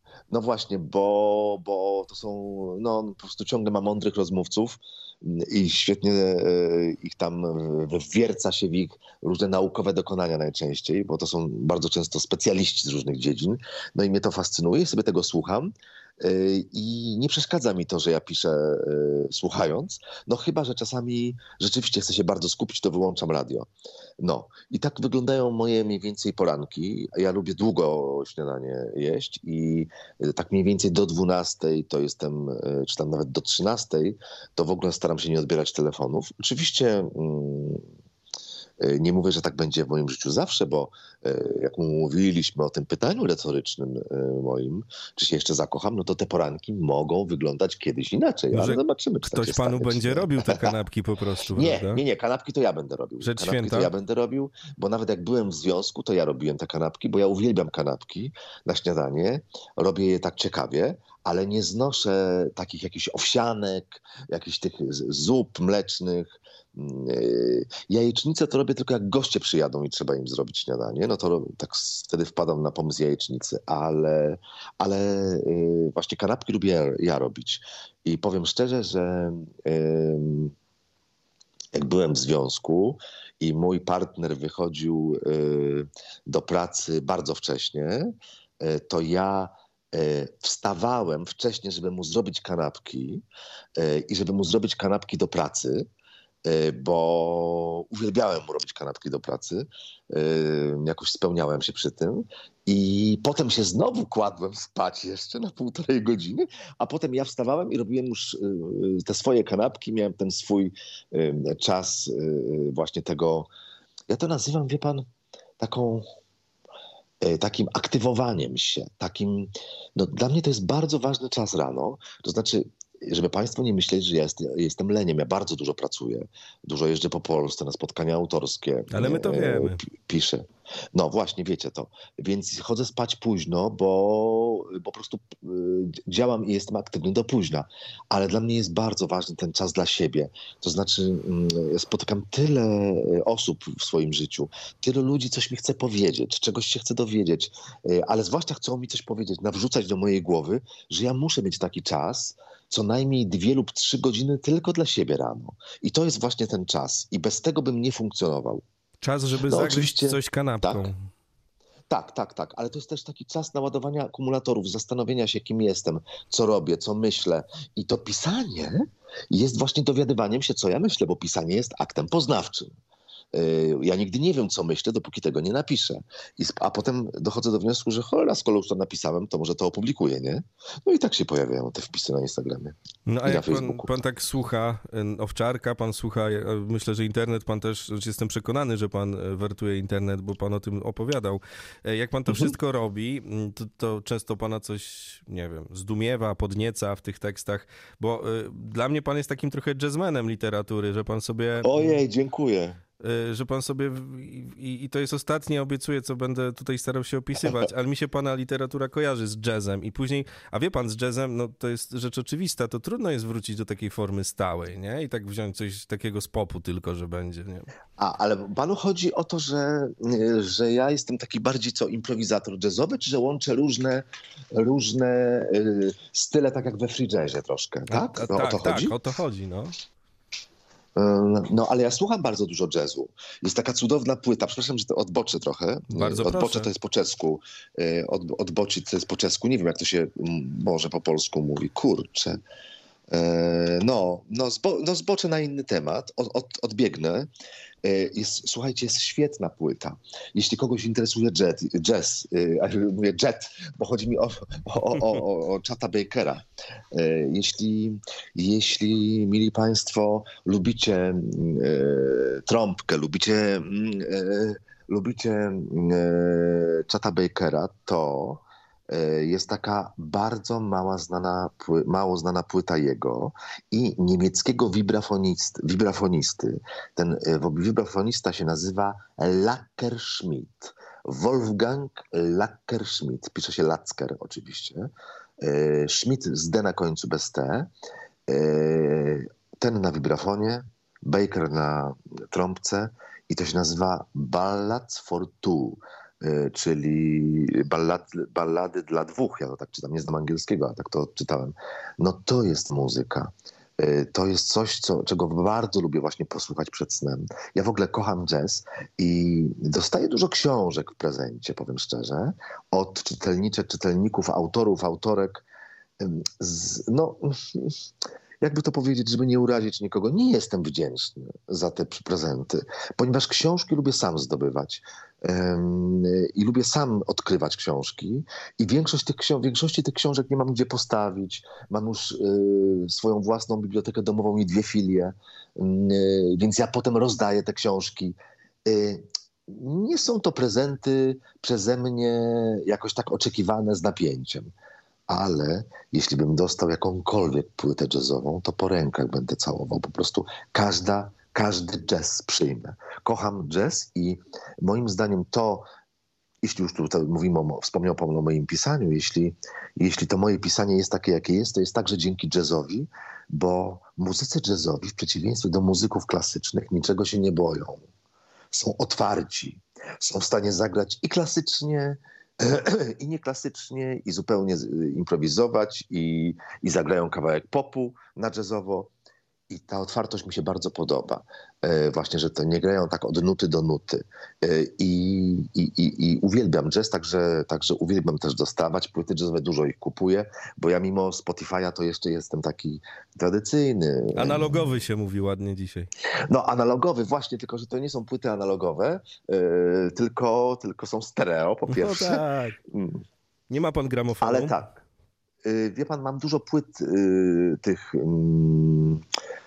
No właśnie, bo, bo to są, no po prostu ciągle ma mądrych rozmówców i świetnie ich tam wwierca się w ich różne naukowe dokonania najczęściej, bo to są bardzo często specjaliści z różnych dziedzin. No i mnie to fascynuje sobie tego słucham. I nie przeszkadza mi to, że ja piszę e, słuchając, no chyba, że czasami rzeczywiście chcę się bardzo skupić, to wyłączam radio. No i tak wyglądają moje mniej więcej poranki. Ja lubię długo śniadanie jeść i e, tak mniej więcej do 12 to jestem, e, czy tam nawet do 13, to w ogóle staram się nie odbierać telefonów. Oczywiście mm, E, nie mówię, że tak będzie w moim życiu zawsze, bo e, jak mówiliśmy o tym pytaniu retorycznym e, moim, czy się jeszcze zakocham, no to te poranki mogą wyglądać kiedyś inaczej, Może ale zobaczymy, czy Ktoś tak panu stanie, będzie robił te kanapki po prostu, Nie, prawda? nie, nie, kanapki to ja będę robił. Rzecz kanapki święta? to ja będę robił, bo nawet jak byłem w związku, to ja robiłem te kanapki, bo ja uwielbiam kanapki na śniadanie, robię je tak ciekawie, ale nie znoszę takich jakichś owsianek, jakichś tych zup mlecznych. Y, jajecznicę to robię tylko jak goście przyjadą i trzeba im zrobić śniadanie, no to tak wtedy wpadam na pomysł jajecznicy, ale, ale y, właśnie kanapki lubię ja robić. I powiem szczerze, że jak byłem w związku i mój partner wychodził y, do pracy bardzo wcześnie, to ja wstawałem wcześniej, żeby mu zrobić kanapki i żeby mu zrobić kanapki do pracy, bo uwielbiałem robić kanapki do pracy. Jakoś spełniałem się przy tym. I potem się znowu kładłem spać jeszcze na półtorej godziny, a potem ja wstawałem i robiłem już te swoje kanapki. Miałem ten swój czas właśnie tego. Ja to nazywam, wie pan, taką E, takim aktywowaniem się, takim, no dla mnie to jest bardzo ważny czas rano, to znaczy żeby Państwo nie myśleli, że ja jest, jestem leniem. Ja bardzo dużo pracuję. Dużo jeżdżę po Polsce na spotkania autorskie. Ale my to e, wiemy. Piszę. No właśnie, wiecie to. Więc chodzę spać późno, bo, bo po prostu y, działam i jestem aktywny do późna. Ale dla mnie jest bardzo ważny ten czas dla siebie. To znaczy, ja spotykam tyle y, osób w swoim życiu, tyle ludzi coś mi chce powiedzieć, czegoś się chce dowiedzieć, ale zwłaszcza chcą mi coś powiedzieć, nawrzucać do mojej głowy, że ja muszę mieć taki czas, co najmniej dwie lub trzy godziny tylko dla siebie rano. I to jest właśnie ten czas. I bez tego bym nie funkcjonował. Czas, żeby no, zagryźć coś kanapką. Tak. Tak, tak, tak, ale to jest też taki czas naładowania akumulatorów, zastanowienia się, kim jestem, co robię, co myślę. I to pisanie jest właśnie dowiadywaniem się, co ja myślę, bo pisanie jest aktem poznawczym. Y, ja nigdy nie wiem, co myślę, dopóki tego nie napiszę. I, a potem dochodzę do wniosku, że cholera, skoro już to napisałem, to może to opublikuję, nie? No i tak się pojawiają te wpisy na Instagramie. No a jak pan, pan, tak słucha Owczarka, pan słucha, myślę, że internet pan też, jestem przekonany, że pan wertuje internet, bo pan o tym opowiadał. E, jak pan to mhm. wszystko robi, to, to, często pana coś, nie wiem, zdumiewa, podnieca w tych tekstach, bo y, dla mnie pan jest takim trochę jazzmenem literatury, że pan sobie... Ojej, dziękuję. Y, że pan sobie, i, i, to jest ostatnie, obiecuję, co będę tutaj starał się opisywać, ale mi się pana literatura kojarzy z jazzem i później, a wie pan, z jazzem, no to jest rzecz oczywista, to trudno jest wrócić do takiej formy stałej, nie? I tak wziąć coś takiego z popu tylko, że będzie, nie? A, ale panu chodzi o to, że, że ja jestem taki bardziej co improwizator jazzowy, czy że łączę różne, różne y, style, tak jak we free jazzie troszkę, tak? A, a, no, tak, o to tak, chodzi? o to chodzi, no. No, ale ja słucham bardzo dużo jazzu. Jest taka cudowna płyta, przepraszam, że to odboczę trochę. Bardzo Odbocze proszę. to jest po czesku. E, od, odbocić to jest po czesku. Nie wiem, jak to się może po polsku mówi. Kurczę. E, no, no, zbo, no zboczę na inny temat, od, od, odbiegnę. E, jest, słuchajcie, jest świetna płyta. Jeśli kogoś interesuje jet, jazz, e, mówię jet, bo chodzi mi o, o, o, o Chata Bakera. Jeśli, jeśli, mili Państwo, lubicie trąbkę, lubicie, lubicie Chata Bakera, to jest taka bardzo mała znana, mało znana płyta jego i niemieckiego wibrafonisty. wibrafonisty. Ten e, wibrafonista się nazywa Lackerschmidt. Wolfgang Lackerschmidt. Pisze się Lacker oczywiście. E, Schmidt z D na końcu bez T. Ten na wibrafonie, Baker na trąbce i to się nazywa Ballads for Two E, czyli ballad, ballady dla dwóch, ja to tak czytam, nie znam angielskiego, a tak to czytałem. No to jest muzyka. E, to jest coś, co, czego bardzo lubię właśnie posłuchać przed snem. Ja w ogóle kocham jazz i dostaję dużo książek w prezencie, powiem szczerze, od czytelniczek, czytelników, autorów, autorek. Z, no, jakby to powiedzieć, żeby nie urazić nikogo, nie jestem wdzięczny za te prezenty, ponieważ książki lubię sam zdobywać i lubię sam odkrywać książki i większość tych większości tych książek nie mam gdzie postawić. Mam już y, swoją własną bibliotekę domową i dwie filie, y, więc ja potem rozdaję te książki nie są to prezenty przeze mnie jakoś tak oczekiwane z napięciem. Ale jeśli bym dostał jakąkolwiek płytę jazzową, to po rękach będę całował. Po prostu każda, każdy jazz przyjmę. Kocham jazz i moim zdaniem to, jeśli już tutaj mówimy, o, wspomniał Pan o moim pisaniu, jeśli, jeśli to moje pisanie jest takie, jakie jest, to jest także dzięki jazzowi, bo muzycy jazzowi, w przeciwieństwie do muzyków klasycznych, niczego się nie boją są otwarci, są w stanie zagrać i klasycznie, i nieklasycznie, i zupełnie improwizować, i, i zagrają kawałek popu na jazzowo. I ta otwartość mi się bardzo podoba. E, właśnie, że to nie grają tak od nuty do nuty. E, I, i, i, uwielbiam jazz, także, także uwielbiam też dostawać. Płyty jazzowe dużo ich kupuję, bo ja mimo Spotify'a to jeszcze jestem taki tradycyjny. Analogowy się mówi ładnie dzisiaj. No analogowy właśnie, tylko że to nie są płyty analogowe, yy, tylko, tylko są stereo po no pierwsze. No tak. Mm. Nie ma pan gramofonu? Ale tak. Yy, wie pan, mam dużo płyt yy, tych, mm,